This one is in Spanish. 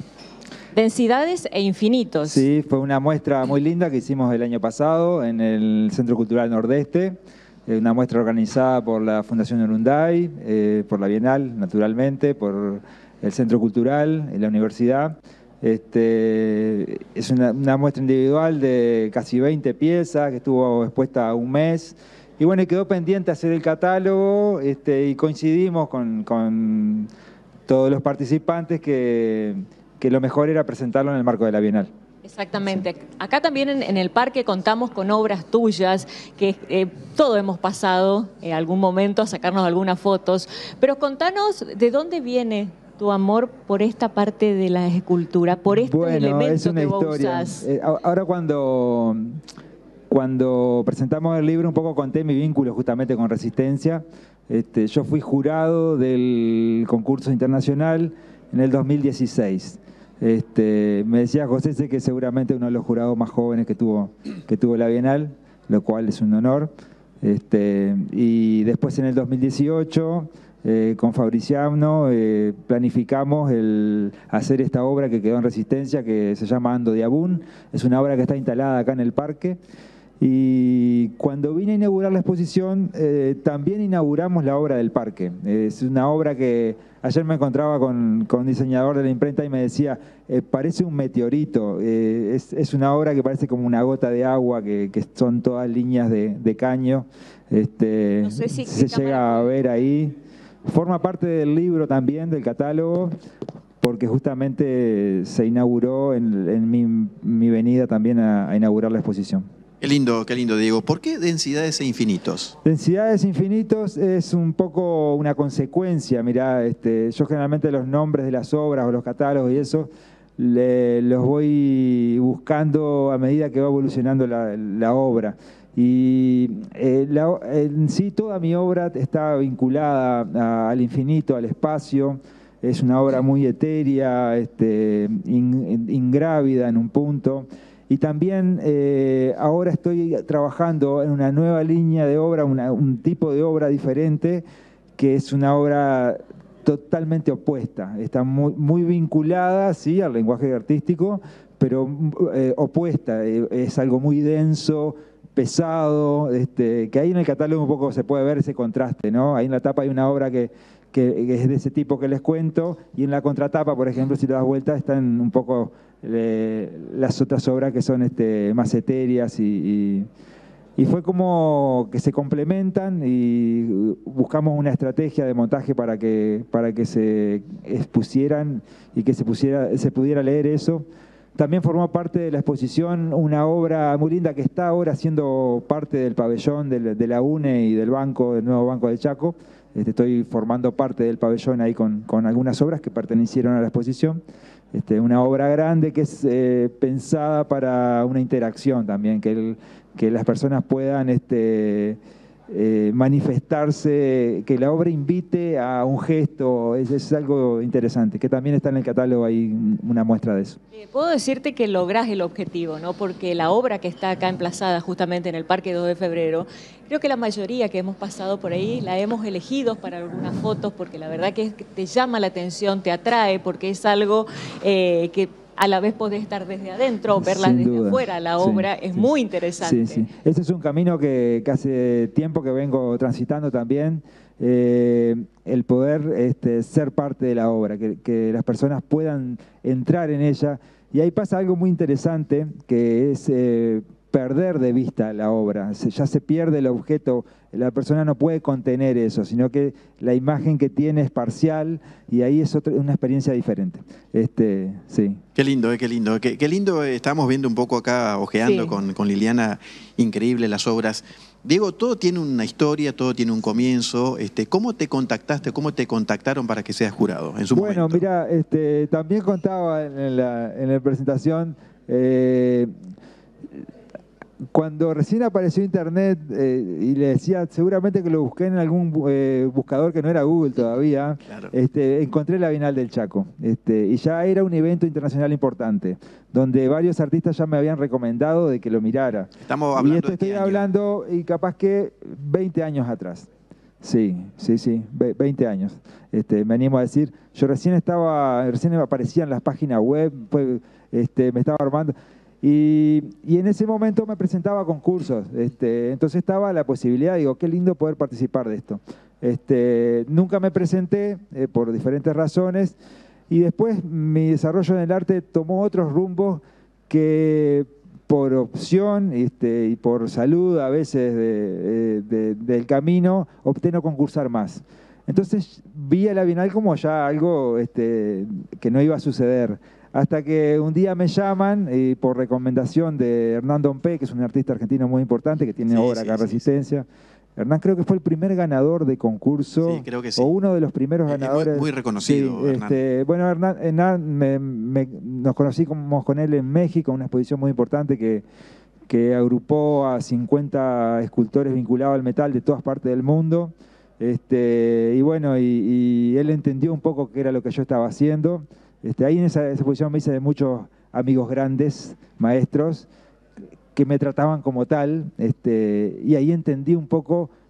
densidades e infinitos. sí, fue una muestra muy linda que hicimos el año pasado en el Centro Cultural Nordeste. eh, Una muestra organizada por la Fundación Urunday, eh, por la Bienal, naturalmente, por el Centro Cultural, en la universidad. Este, es una, muestra individual de casi 20 piezas que estuvo expuesta un mes. Y bueno, quedó pendiente hacer el catálogo este, y coincidimos con, todos los participantes que, lo mejor era presentarlo en el marco de la Bienal. Exactamente. Acá también en, el parque contamos con obras tuyas, que eh, todo hemos pasado en algún momento a sacarnos algunas fotos. Pero contanos de dónde viene tu amor por esta parte de la escultura, por este bueno, elemento es una que vos historia. usás. Eh, ahora cuando, cuando presentamos el libro un poco conté mi vínculo justamente con Resistencia. Este, yo fui jurado del concurso internacional en el 2016. Este, me decía José sé que seguramente uno de los jurados más jóvenes que tuvo, que tuvo la Bienal, lo cual es un honor. Este, y después en el 2018, eh, con Fabriciano, eh, planificamos el hacer esta obra que quedó en Resistencia, que se llama Ando de Abún. Es una obra que está instalada acá en el parque. Y cuando vine a inaugurar la exposición, eh, también inauguramos la obra del parque. Es una obra que ayer me encontraba con, con un diseñador de la imprenta y me decía, eh, parece un meteorito, eh, es, es una obra que parece como una gota de agua, que, que son todas líneas de, de caño. Este, No sé si- se llega a ver ahí. Forma parte del libro también, del catálogo, porque justamente se inauguró en, en mi, mi venida también a- a inaugurar la exposición. Qué lindo, qué lindo, Diego. ¿Por qué densidades e infinitos? Densidades infinitos es un poco una consecuencia, mirá, este, yo generalmente los nombres de las obras o los catálogos y eso los voy buscando a medida que va evolucionando la, obra. Y eh, en sí toda mi obra está vinculada al infinito, al espacio. Es una obra muy etérea, este, in- ingrávida en un punto. Y también eh, ahora estoy trabajando en una nueva línea de obra, un tipo de obra diferente, que es una obra totalmente opuesta. Está muy, muy vinculada, sí, al lenguaje artístico, pero eh, opuesta. Eh, es algo muy denso, pesado, este, que ahí en el catálogo un poco se puede ver ese contraste, ¿no? Ahí en la tapa hay una obra que, es de ese tipo que les cuento, y en la contratapa, por ejemplo, si te das vuelta, están un poco eh, las otras obras que son este, más etéreas y- y fue como que se complementan y buscamos una estrategia de montaje para que, para que se expusieran y que se, pusiera, se pudiera leer eso. También formó parte de la exposición una obra muy linda que está ahora siendo parte del pabellón de la UNE y del banco, del nuevo Banco de Chaco. Este, estoy formando parte del pabellón ahí con, con algunas obras que pertenecieron a la exposición. Este, una obra grande que es eh, pensada para una interacción también, que, que las personas puedan este, eh, manifestarse, que la obra invite a un gesto, es, es algo interesante, que también está en el catálogo ahí una muestra de eso. Eh, Puedo decirte que lográs el objetivo, ¿no? Porque la obra que está acá emplazada justamente en el Parque 2 de Febrero, creo que la mayoría que hemos pasado por ahí la hemos elegido para algunas fotos porque la verdad que te llama la atención, te atrae, porque es algo eh, que a la vez podés estar desde adentro o verla Sin desde duda. afuera. La Sí, obra es sí. muy interesante. Sí, sí. Ese es un camino que, que hace tiempo que vengo transitando también. eh, el poder este, ser parte de la obra, que, que las personas puedan entrar en ella. Y ahí pasa algo muy interesante, que es, eh, perder de vista la obra, ya se pierde el objeto, la persona no puede contener eso, sino que la imagen que tiene es parcial y ahí es otra, una experiencia diferente. Este, sí. Qué lindo, eh, qué lindo, qué, lindo, eh, estamos viendo un poco acá, ojeando con, con Liliana, increíble las obras. Diego, todo tiene una historia, todo tiene un comienzo. Este, ¿Cómo te contactaste, cómo te contactaron para que seas jurado en su bueno, mira, este, también contaba en la, en la presentación, eh, cuando recién apareció Internet eh, y le decía, seguramente que lo busqué en algún eh, buscador que no era Google todavía, este, encontré la Bienal del Chaco. Este, y ya era un evento internacional importante, donde varios artistas ya me habían recomendado de que lo mirara. Estamos hablando y esto estoy hablando, y capaz que 20 años atrás. Sí, sí, sí, 20 años. Este, me animo a decir, yo recién estaba, recién me aparecían las páginas web, este, me estaba armando. Y, en ese momento me presentaba a concursos. Este, entonces estaba la posibilidad, digo, qué lindo poder participar de esto. Este, nunca me presenté eh, por diferentes razones y después mi desarrollo en el arte tomó otros rumbos que por opción este, y por salud a veces eh, del camino opté no concursar más. Entonces vi a la Bienal como ya algo este, que no iba a suceder. Hasta que un día me llaman y por recomendación de Hernán Dompe, que es un artista argentino muy importante, que tiene obra acá Resistencia. Hernán creo que fue el primer ganador de concurso. creo que O uno de los primeros ganadores. muy reconocido. Este, bueno, Hernán, nos conocimos con él en México, una exposición muy importante que, que agrupó a 50 escultores vinculados al metal de todas partes del mundo. Este, y bueno, y, él entendió un poco qué era lo que yo estaba haciendo. Este, ahí en esa, exposición me hice de muchos amigos grandes, maestros, que me trataban como tal, este, y ahí entendí un poco